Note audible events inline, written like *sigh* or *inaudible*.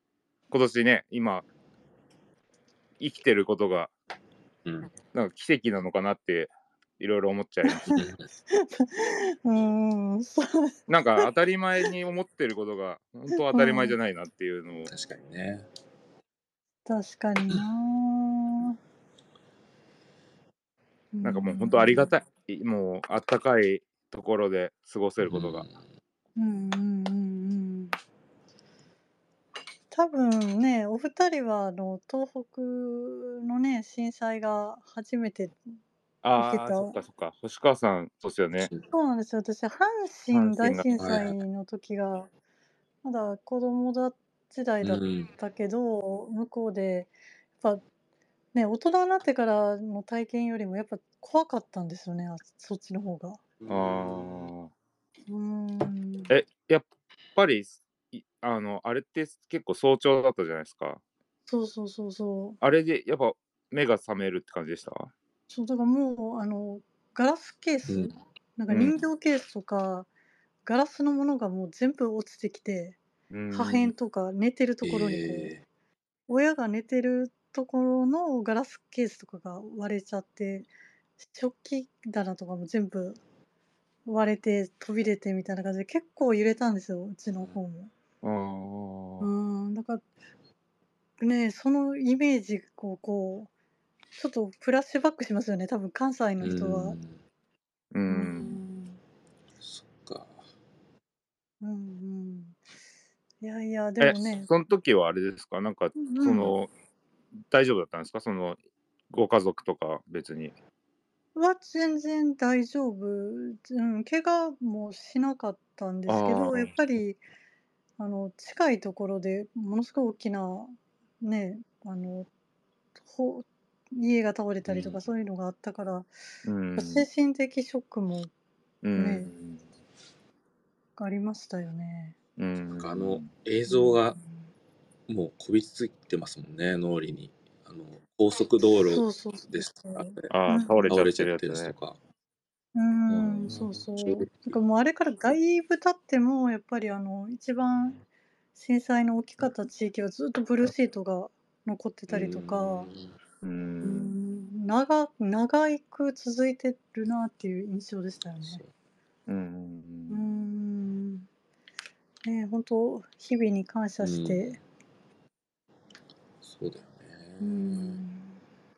今年ね今生きてることがうん。なんか奇跡なのかなっていろいろ思っちゃいます *laughs* うん。そうなんか当たり前に思ってることが本当当たり前じゃないなっていうのを確かにね。確かにな。なんかもう本当ありがたいいもうあったかいところで過ごせることが、うんうんうんうん多分ねお二人はあの東北のね震災が初めてあいけあたそっかそっか星川さんそうですよねそうなんですよ私阪神神大が震はい災の時がまだ子供だ時代だっうんたけど、向こうでやっぱね大人になってからの体験よりもやっぱ怖かったんですよねあそっちの方が。あーうーんえやっぱりいあのあれって結構早朝だったじゃないですかそうそうそうそうあれでやっぱ目が覚めるって感じでしたそうだからもうあのガラスケース、うんなんかうん人形ケースとか、ガラスのものがもう全部落ちてきて破片とか寝てるところにこう、え親が寝てるところのガラスケースとかが割れちゃって食器棚とかも全部割れて飛び出てみたいな感じで結構揺れたんですようちの方も。あーうんだからねそのイメージこうこうちょっとフラッシュバックしますよね多分関西ーの人はう。んううんんそっか。うんうんいやいやでえもね、その時はあれですかなんかうんうんその、大丈夫だったんですかそのご家族とか別には全然大丈夫、うん、怪我もしなかったんですけあどーやっぱりあの近いところでものすごい大きなねあのほ家が倒れたりとうかんそういうのがあったから、うん精神的ショックもうんありましたよね。うんあの映像がもうこびりついてますもんね、脳裏に。あの高速そう道路そうそうですとそか、うあー倒れち倒ゃっれてちるゃやってるやつつとねか。ううーんん、そうそう。衝撃なんかもうあれからだいぶ経っても、やっぱりあの、一番震災の大きかった地域はずっとブルーシートが残ってたりとか、う。うんん、長、長く続いてるなっていう印象でしたよね。そううーうん。ん。ねえ、本当日々に感謝して、そうだようね。ん。